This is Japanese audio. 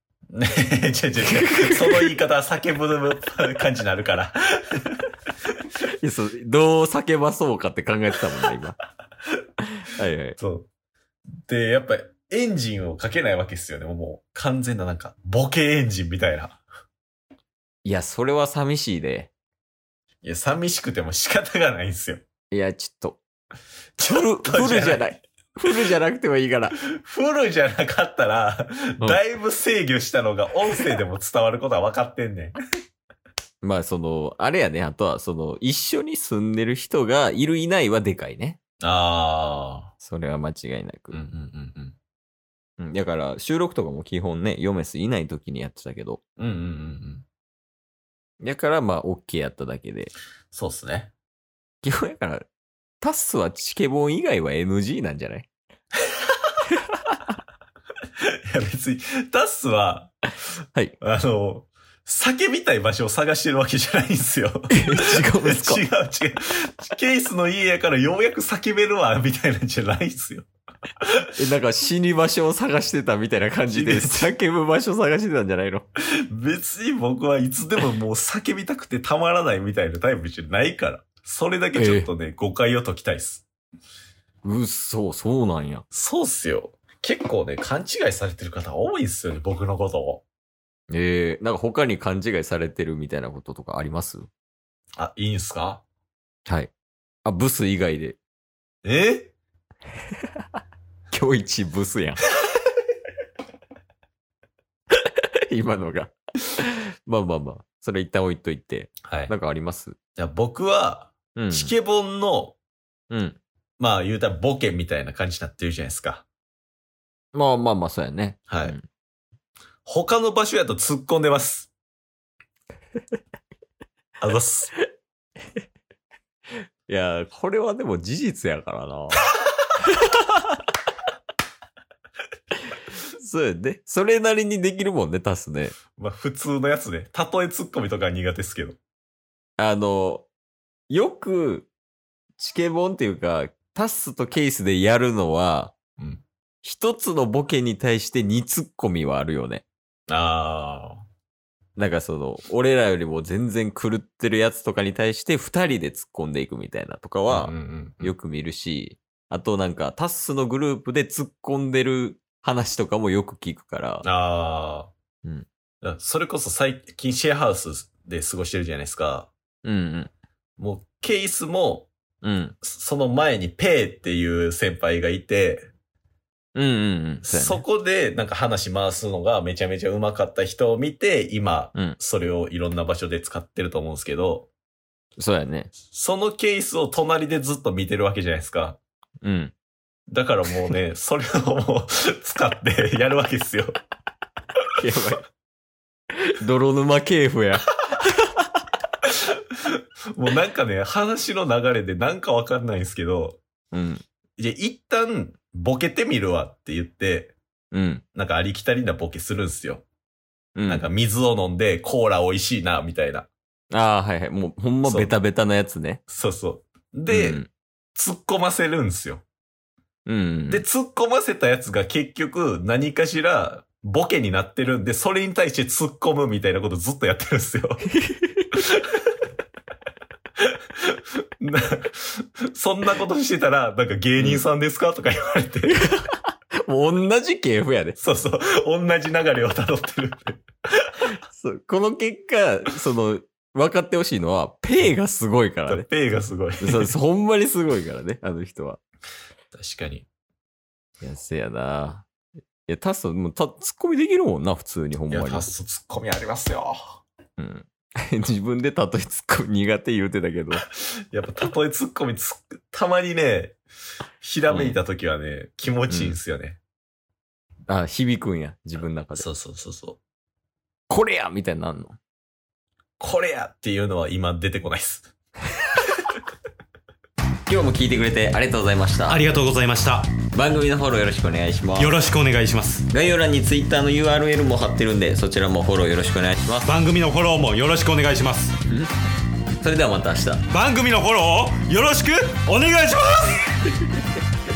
ど。ねえ、 違う違う違う。その言い方は叫ぶ感じになるから。いやそうどう叫ばそうかって考えてたもんね、 今。はいはい。 そう。で、やっぱエンジンをかけないわけですよね。もう完全ななんか、ボケエンジンみたいな。いや、それは寂しいで。いや、寂しくても仕方がないんですよ。いや、ちょっと。ちフょル、っとフルじゃない。ない。フルじゃなくてもいいから。フルじゃなかったら、うんだいぶ制御したのが音声でも伝わることは分かってんねん。まあその、あれやね、あとはその、一緒に住んでる人がいるいないはでかいね。ああ。それは間違いなく。うんうんうんうんだから収録とかも基本ね、ヨメスいない時にやってたけど。うん。うんうんうんうん。だからまあ OK やっただけで。そうっすね。基本やから、タッスはチケボン以外は NG なんじゃ ない いや別に、タッスは、はい。あの、叫びたい場所を探してるわけじゃないんですよ。違うん違うですか違う。ケースの家やからようやく叫べるわ、みたいなんじゃないっすよ。え、なんか死に場所を探してたみたいな感じいで、 いです叫ぶ場所探してたんじゃないの別に僕はいつでももう叫びたくてたまらないみたいなタイプじゃないから。それだけちょっとね、誤解を解きたいっす。うっそ、そうなんや。そうっすよ。結構ね、勘違いされてる方多いっすよね、僕のことを。えー、なんか他に勘違いされてるみたいなこととかありますあ、いいんすかはい。あ、ブス以外で。 え今日一ブスやん。 今のが。まあまあまあ。それ一旦置いといて。はい。なんかありますじゃあ僕は、うん。チケボンの、うん。まあ言うたらボケみたいな感じになってるじゃないですか。まあまあまあ、そうやね。はい。うん他の場所やと突っ込ん でます。あざっす。いやー、これはでも事実やから な。そうやね。それなりにできるもんね、足すね。まあ普通のやつね。たとえ突っ込みとかは苦手ですけど。あの、よく、チケボンっていうか、タッスとケースでやるのはうん、一、つのボケに対して2ツッコミはあるよね。ああ。なんかその、俺らよりも全然狂ってるやつとかに対して二人で突っ込んでいくみたいなとかはうんうんうんよく見るし、あとなんかタッスのグループで突っ込んでる話とかもよく聞くから、ああ。うんだそれこそ最近シェアハウスで過ごしてるじゃないですか。うんもうケースも、うん。うん。その前にペーっていう先輩がいて、うんうんうん。うやねそこでなんか話回すのがめちゃめちゃうまかった人を見て、今うん、それをいろんな場所で使ってると思うんですけど、そうやね。そのケースを隣でずっと見てるわけじゃないですか。うん。だからもうね、 それをもう使ってやるわけですよ。やばい。 泥沼系譜 や。もうなんかね、話の流れでなんかわかんないんですけど、うん。いや、一旦ボケてみるわって言って、うん。なんかありきたりなボケするんですよ。うん。なんか水を飲んでコーラ美味しいな、みたいな。ああ、はいはい。もうほんまそうベタベタなやつね。そうそう。で、うん突っ込ませるんですよ。うん。で、突っ込ませたやつが結局何かしらボケになってるんで、それに対して突っ込むみたいなことずっとやってるんですよ。なそんなことしてたら、なんか芸人さんですかとか言われて、もう同じ系譜やで。そうそう、同じ流れを辿ってるんで。そうこの結果、その、分かってほしいのは、ペイがすごいからね。ペイがすごい。確そうです。ほんまにすごいからね、あの人は。かに。いや、せやな。いや、タス、もうた、ツッコミできるもんな、普通に、ほんいまや、に。タスツッコミありますよ。うん。 自分でたとえツッコミ苦手言うてたけど。やっぱ、たとえツッコミつく、たまにね、ひらめいた時はね、気持ちいいんですよね。あ、響くんや、自分の中で。うそうそうそう。これやみたいになんの。これやっていうのは今出てこないです。今日も聞いてくれてありがとうございましたあ。りがとうございました。番組のフォローよろしくお願いしますよ。ろしくお願いします。概要欄に Twitter の URL も貼ってるんで、そちらもフォローよろしくお願いします。番組のフォローもよろしくお願いします。それではまた明日。番組のフォローをよろしくお願いしま